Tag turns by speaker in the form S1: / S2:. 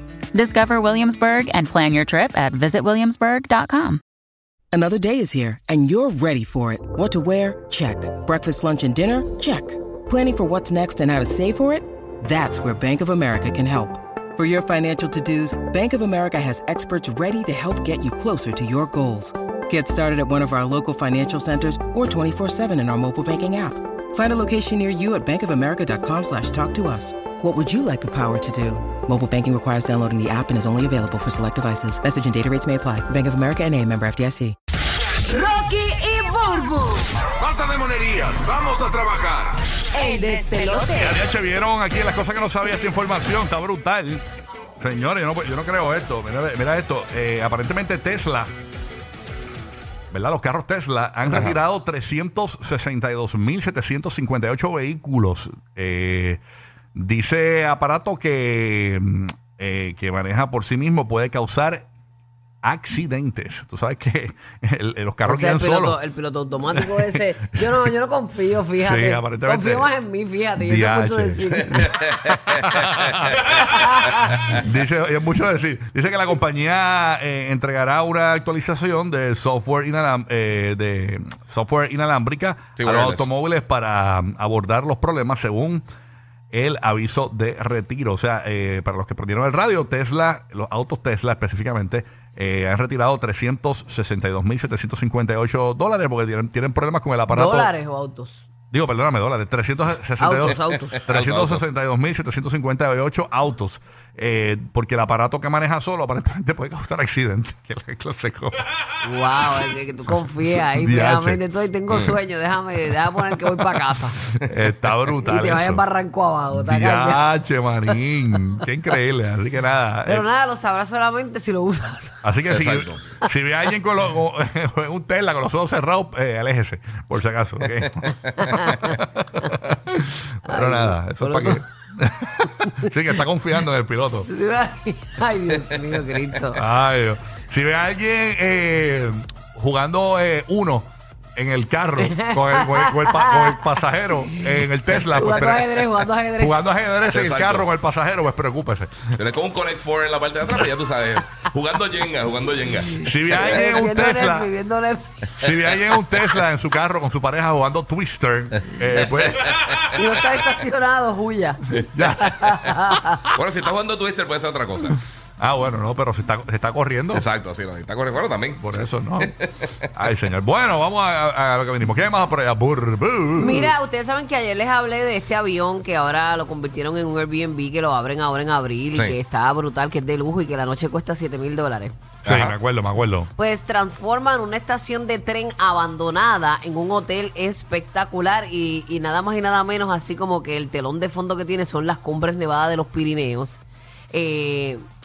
S1: Discover Williamsburg and plan your trip at visitwilliamsburg.com.
S2: Another day is here, and you're ready for it. What to wear? Check. Breakfast, lunch, and dinner? Check. Planning for what's next and how to save for it? That's where Bank of America can help. For your financial to-dos, Bank of America has experts ready to help get you closer to your goals. Get started at one of our local financial centers or 24-7 in our mobile banking app. Find a location near you at bankofamerica.com slash talk to us. What would you like the power to do? Mobile banking requires downloading the app and is only available for select devices. Message and data rates may apply. Bank of America and a member FDIC.
S3: Rocky y Burbu,
S4: Basta de monerías, vamos a trabajar.
S3: el despelote.
S5: Ya de hecho vieron aquí las cosas que no sabía esta información, está brutal. Señores, yo no, yo no creo esto. Mira, mira esto, eh, aparentemente Tesla, ¿verdad? Los carros Tesla han retirado 362.758 vehículos. Eh, dice aparato que, mm, eh, que maneja por sí mismo puede causar accidentes. Tú sabes que el- el- los
S6: O
S5: carros
S6: sea, el
S5: quedan solos.
S6: piloto, el piloto automático ese. Yo no, yo no confío, fíjate.
S5: Sí, aparentemente.
S6: Confío más en mí, fíjate. Y eso es mucho
S5: Diache.
S6: decir.
S5: Dice, es mucho decir. Dice que la compañía eh, entregará una actualización de software, inalam- eh, de software inalámbrica
S7: Sí,
S5: a los
S7: wireless.
S5: automóviles para um, abordar los problemas según el aviso de retiro. O sea, eh, para los que perdieron el radio, Tesla, los autos Tesla específicamente, eh, han retirado 362.758 dólares porque tienen, tienen problemas con el aparato.
S6: ¿Dólares o autos?
S5: Digo, perdóname, dólares. 362,
S6: Autos, autos.
S5: 362.758 autos. Eh, porque el aparato que maneja solo aparentemente puede causar accidentes. Que la clase de cosa.
S6: Wow, es que, que tú confías ahí,
S5: Diache. Mm.
S6: fíjate. Entonces tengo sueño, déjame, déjame poner que voy para casa.
S5: Está brutal.
S6: y te vayas
S5: eso.
S6: barranco abajo, está cañón.
S5: Diache, manín. Qué increíble. Así que nada.
S6: Pero
S5: eh,
S6: nada, lo sabrás solamente si lo usas.
S5: Así que si,
S7: Exacto.
S5: si ve a alguien con los- con un Tesla con los ojos cerrados, eh, aléjese, por si acaso. ¿ok? Pero nada, eso
S6: con
S5: es
S6: los
S5: para que. sí, que está confiando en el piloto.
S6: Ay, Dios mío, Cristo.
S5: Ay, Dios. si ve a alguien eh, jugando eh, uno en el carro con el, con el- con el pa- con el pasajero en el Tesla, pues,
S6: Jugando
S5: pre-
S6: ajedrez, jugando ajedrez.
S5: jugando ajedrez en el
S7: Exacto.
S5: carro con el pasajero, pues preocúpese.
S7: Tienes con un Connect Four en la parte de atrás, pero ya tú sabes. Jugando Jenga, jugando Jenga.
S5: Si ve a alguien en un
S6: Viendo
S5: Tesla,
S6: Netflix, viendo Netflix.
S5: si ve a alguien en un Tesla en su carro con su pareja jugando Twister, eh, pues
S6: Y no está estacionado, Julia.
S5: ya.
S7: Bueno, si estás jugando Twister, puede ser otra cosa.
S5: Ah, bueno, no, pero se está, se está corriendo.
S7: Exacto, así no. Está con recuerdo también.
S5: Por eso no. Ay, señor. Bueno, vamos a, a- a lo que venimos. ¿Qué más por allá? Bur- bur-
S6: Mira, ustedes saben que ayer les hablé de este avión que ahora lo convirtieron en un Airbnb, que lo abren ahora en abril
S7: Sí.
S6: y que está brutal, que es de lujo y que la noche cuesta 7 mil dólares.
S5: Sí,
S7: Ajá.
S5: me acuerdo, me acuerdo.
S6: Pues transforman una estación de tren abandonada en un hotel espectacular y, y nada más y nada menos, así como que el telón de fondo que tiene son las cumbres nevadas de los Pirineos. Eh,